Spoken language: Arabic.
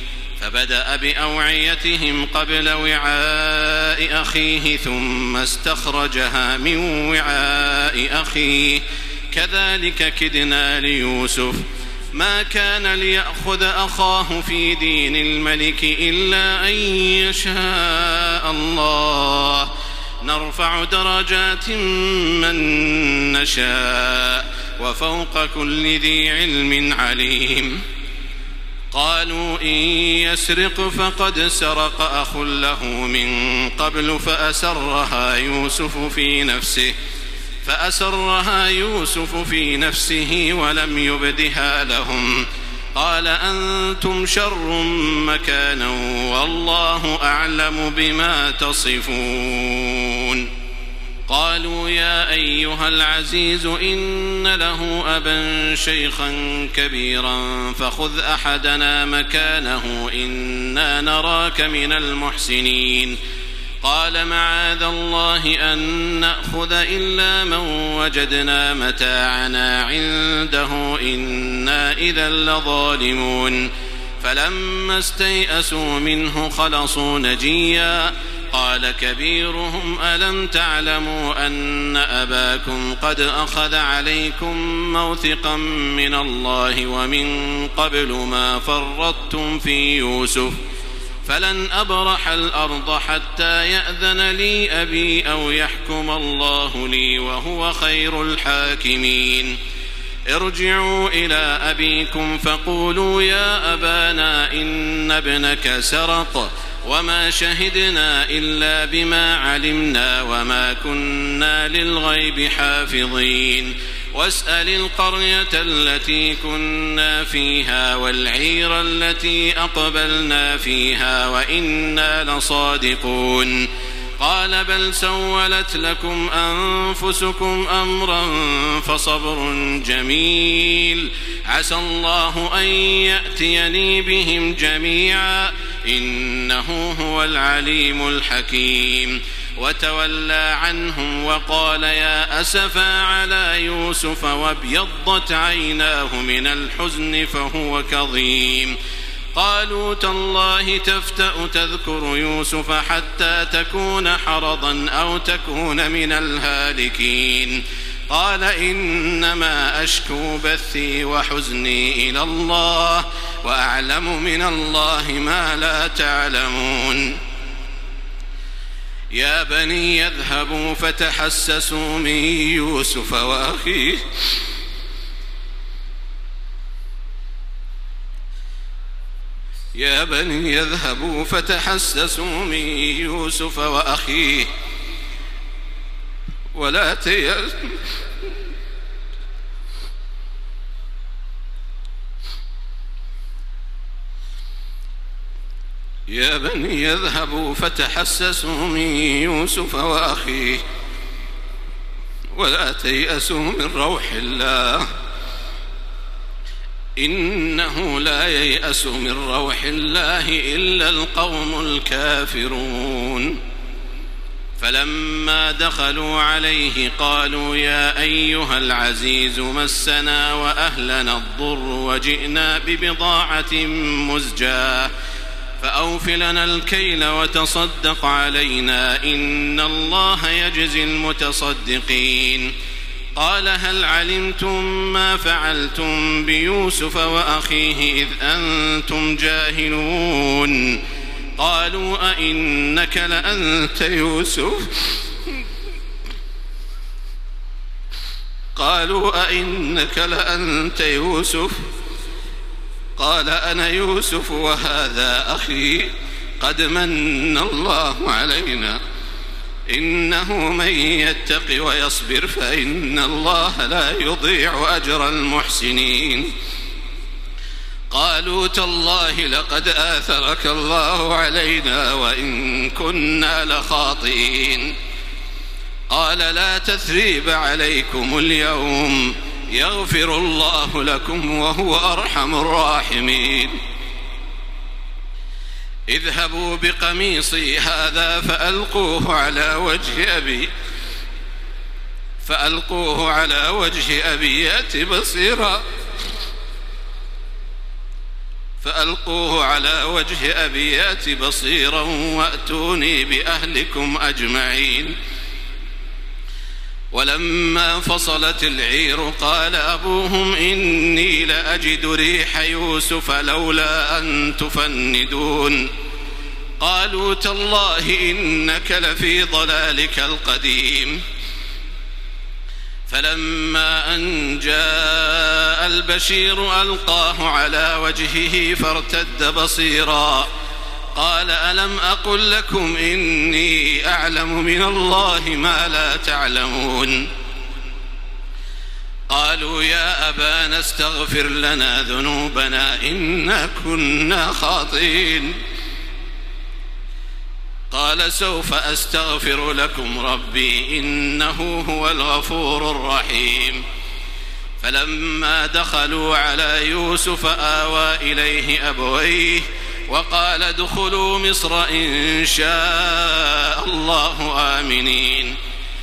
فبدأ بأوعيتهم قبل وعاء أخيه ثم استخرجها من وعاء أخيه. كذلك كدنا ليوسف. ما كان ليأخذ أخاه في دين الملك إلا أن يشاء الله. نرفع درجات من نشاء وفوق كل ذي علم عليم. قالوا إن يسرق فقد سرق أخ له من قبل فأسرها يوسف في نفسه فأسرها يوسف في نفسه ولم يبدها لهم. قال أنتم شر مكانا والله أعلم بما تصفون. قالوا يا أيها العزيز إن له أبا شيخا كبيرا فخذ أحدنا مكانه إنا نراك من المحسنين. قال معاذ الله أن نأخذ إلا من وجدنا متاعنا عنده إنا إذا لظالمون. فلما استيئسوا منه خلصوا نجيا قال كبيرهم ألم تعلموا أن أباكم قد أخذ عليكم موثقا من الله ومن قبل ما فرطتم في يوسف فلن أبرح الأرض حتى يأذن لي أبي أو يحكم الله لي وهو خير الحاكمين ارجعوا إلى أبيكم فقولوا يا أبانا إن ابنك سرق وما شهدنا إلا بما علمنا وما كنا للغيب حافظين واسأل القرية التي كنا فيها والعير التي أقبلنا فيها وإنا لصادقون قال بل سولت لكم أنفسكم أمرا فصبر جميل عسى الله أن يأتيني بهم جميعا إنه هو العليم الحكيم. وتولى عنهم وقال يا أسفا على يوسف وابيضت عيناه من الحزن فهو كظيم. قالوا تالله تفتأ تذكر يوسف حتى تكون حرضا أو تكون من الهالكين. قال إنما أشكو بثي وحزني إلى الله. وأعلم من الله ما لا تعلمون. يا بني يذهبوا فتحسسوا من يوسف وأخيه. يا بني يذهبوا فتحسسوا من يوسف وأخيه. ولا تيأسوا يا بني يذهبوا فتحسسوا من يوسف وأخيه. ولا تيأسوا من روح الله. إنه لا ييأس من روح الله إلا القوم الكافرون. فلما دخلوا عليه قالوا يا أيها العزيز مسنا وأهلنا الضر وجئنا ببضاعة مزجاة. فأوف لنا الكيل وتصدق علينا إن الله يجزي المتصدقين. قال هل علمتم ما فعلتم بيوسف وأخيه إذ أنتم جاهلون؟ قالوا أئنك لأنت يوسف؟ قالوا أئنك لأنت يوسف؟ قال أنا يوسف وهذا أخي قد من الله علينا. إنه من يتق ويصبر فإن الله لا يضيع أجر المحسنين. قالوا تالله لقد آثرك الله علينا وإن كنا لخاطئين. قال لا تثريب عليكم اليوم. يغفر الله لكم وهو أرحم الراحمين. اذهبوا بقميصي هذا فألقوه على وجه أبي فألقوه على وجه أبي بصيرا. فألقوه على وجه أبي بصيرا وأتوني بأهلكم أجمعين. ولما فصلت العير قال أبوهم إني لأجد ريح يوسف لولا أن تفندون. قالوا تالله إنك لفي ضلالك القديم. فلما أن جاء البشير ألقاه على وجهه فارتد بصيرا. قال ألم أقل لكم إني أعلم من الله ما لا تعلمون قالوا يا أبانا استغفر لنا ذنوبنا إنا كنا خاطئين قال سوف أستغفر لكم ربي إنه هو الغفور الرحيم فلما دخلوا على يوسف آوى إليه أبويه وقال ادخلوا مصر إن شاء الله آمنين.